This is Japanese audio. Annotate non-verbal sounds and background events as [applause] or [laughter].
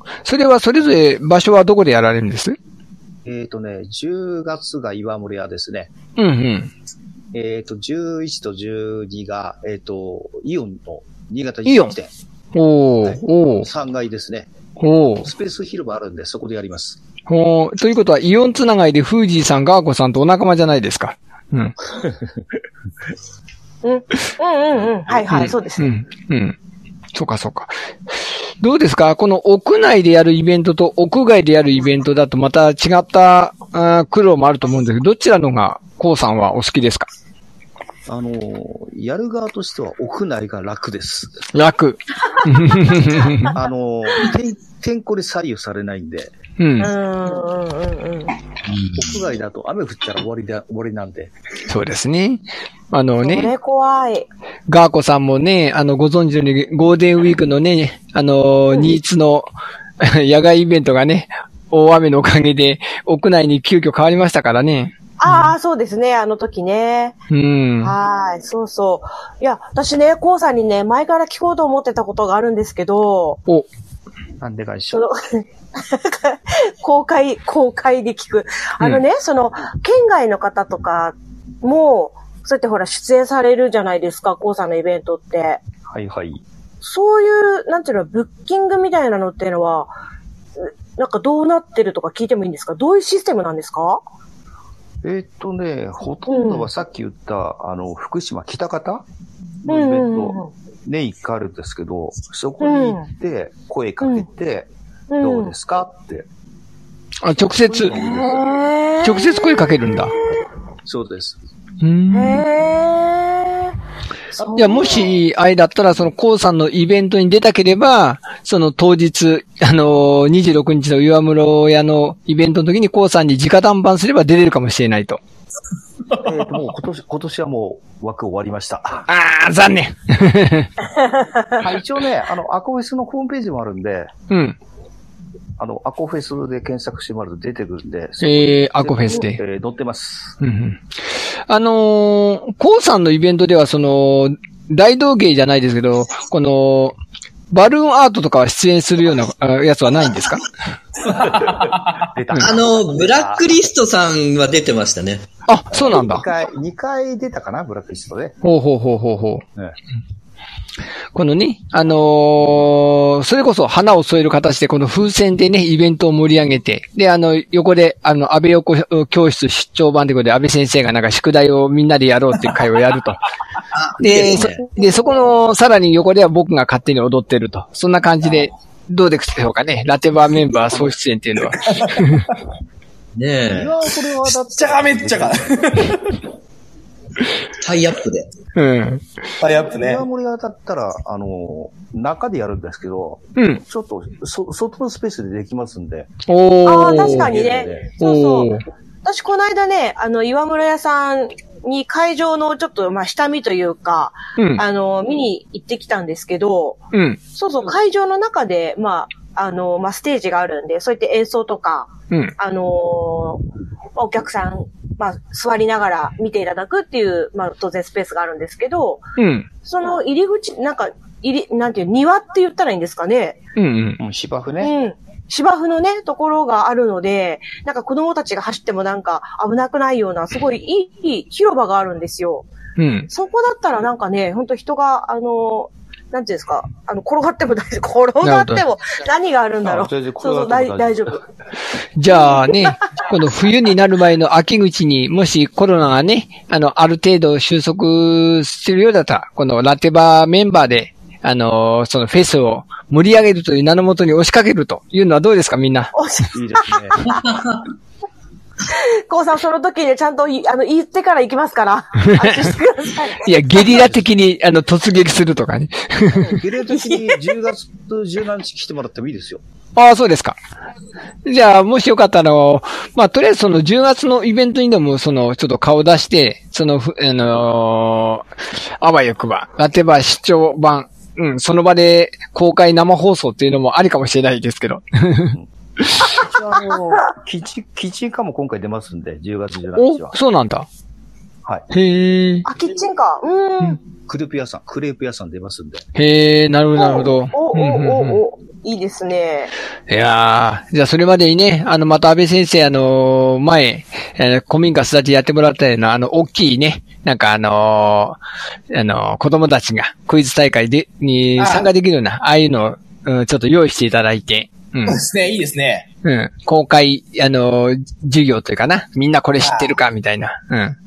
それはそれぞれ場所はどこでやられるんですえっ、とね、10月が岩森屋ですね。うんうん。えっ、と、11と12が、えっ、と、イオンの新潟イオン一店おー、おー、 3階ですね。おースペース広場あるんで、そこでやります。おーということは、イオンつながりで、フージーさん、ガーコさんとお仲間じゃないですか。うん。うん。うんうんうん。はいはうんい、そうですうね。ん。うん。そうか、そうか。どうですかこの屋内でやるイベントと屋外でやるイベントだとまた違った、あー苦労もあると思うんですけど、どちらのが、コウさんはお好きですかあのー、やる側としては屋内が楽です。楽。あのー、天、天候で左右されないんで、うんう。んうんうんうん。屋外だと雨降ったら終わりだ、終わりなんで。そうですね。あのそね。れ怖い。ガーコさんもね、あの、ご存知のように、ゴールデンウィークのね、あの、ニーツの [laughs] 野外イベントがね、大雨のおかげで、屋内に急遽変わりましたからね。ああ、そうですね、あの時ね。うん。はーい、そうそう。いや、私ね、コウさんにね、前から聞こうと思ってたことがあるんですけど、お、なんでか一そ緒。の、 [laughs] 公開、公開で聞く。あのね、その、県外の方とかも、そうやってほら、出演されるじゃないですか、コウさんのイベントって。はいはい。そういう、なんていうの、ブッキングみたいなのっていうのは、うなんかどうなってるとか聞いてもいいんですかどういうシステムなんですかえーっとね、ほとんどはさっき言った、あの、福島北方うのイんうベんンうト、年一回あるんですけど、そこに行って、声かけて、ん。どうですかって。あ、直接、へー直接声かけるんだ。そうです。うんへいや、もし、あれだったら、その、コウさんのイベントに出たければ、その当日、あのー、26日の岩室屋のイベントの時にコウさんに直談判すれば出れるかもしれないと。えーっと、もう今年、今年はもう枠終わりま [laughs] した。あー、残念。はい一応ね、あの、アコフェスのホームページもあるんで、うん。あの、アコフェスで検索してもらうと出てくるんで、えー、アコフェスで。えー載ってます。うんうんあのー、コウさんのイベントでは、その、大道芸じゃないですけど、この、バルーンアートとかは出演するようなあやつはないんですか出た。あの、ブラックリストさんは出てましたね。あ、そうなんだ2。回、二回出たかな、ブラックリストで。ほうほうほうほうほう。ねこのね、あのーそれこそ花を添える形で、この風船でね、イベントを盛り上げて、で、あの、横で、あの、安倍横教室出張版ということで、安倍先生がなんか宿題をみんなでやろうっていう会をやると。いで、いですそねで、そこの、さらに横では僕が勝手に踊ってると。そんな感じで、どうでしょうかね。ラテバーメンバー総出演ってい [laughs] うのは。ねえ。わこれはだっちゃがめっちゃが。タイアップで。うん。タイアップね岩。森屋だったら、あの、中でやるんですけど、うん。ちょっと、そ、外のスペースでできますんで。おー。あー確かにいいねね。そうおそうー。私、この間ね、あの、岩村屋さんに会場のちょっと、まあ、下見というか、うん。あの、見に行ってきたんですけど、うん。そうそう、会場の中で、まあ、あの、まあ、ステージがあるんで、そういって演奏とか、うん。あのまあお客さん、まあ、座りながら見ていただくっていう、まあ、当然スペースがあるんですけど、うん。その入り口、なんか、入り、なんていう、庭って言ったらいいんですかね。うん。うん。うん、芝生ね。うん。芝生のね、ところがあるので、なんか子供たちが走ってもなんか危なくないような、すごいいいいい広場があるんですよ。うん。そこだったらなんかね、ほんと人が、あの、なんていうんですか、あの、転がっても大丈夫。転がっても何があるんだろう。あ全然そうそう、転がっ大ても大大丈丈夫。じゃあね、この冬になる前の秋口に、もしコロナがね、あの、ある程度収束してるようだったら、このラテバーメンバーで、あのーそのフェスを盛り上げるという名のもとに押しかけるというのはどうですか、みんな。おし、いいです [laughs] ね。こうさんその時にちゃんといあの、言ってから行きますから。安心してください。いや、ゲリラ的に、あの、突撃するとかね。ゲレー的に10月17日来てもらってもいいですよ。ああ、そうですか。じゃあ、もしよかったら、まあ、とりあえずその10月のイベントにでも、その、ちょっと顔出して、その、ふあのーあわよくば、ラテバ視聴版、うん、その場で公開生放送っていうのもありかもしれないですけど。一応あの、キチ、キチンカーも今回出ますんで、10月17日はお、。そうなんだ。はい。へえ、あ、キッチンか。うーん。クレープ屋さん、クレープ屋さん出ますんで。へえ、なるほど、なるほど。お、お、うんうんうんお、お、いいですね。いやー、じゃあそれまでにね、あの、また安倍先生、あのー前、えー古民家育てやってもらったような、あの、大きいね、なんかあのーあのー子供たちがクイズ大会で、に参加できるような、ああいうのを、うん、ちょっと用意していただいて、うんそうで、すね、いいですね。うん、公開、あのー授業というかな、みんなこれ知ってるか、みたいな、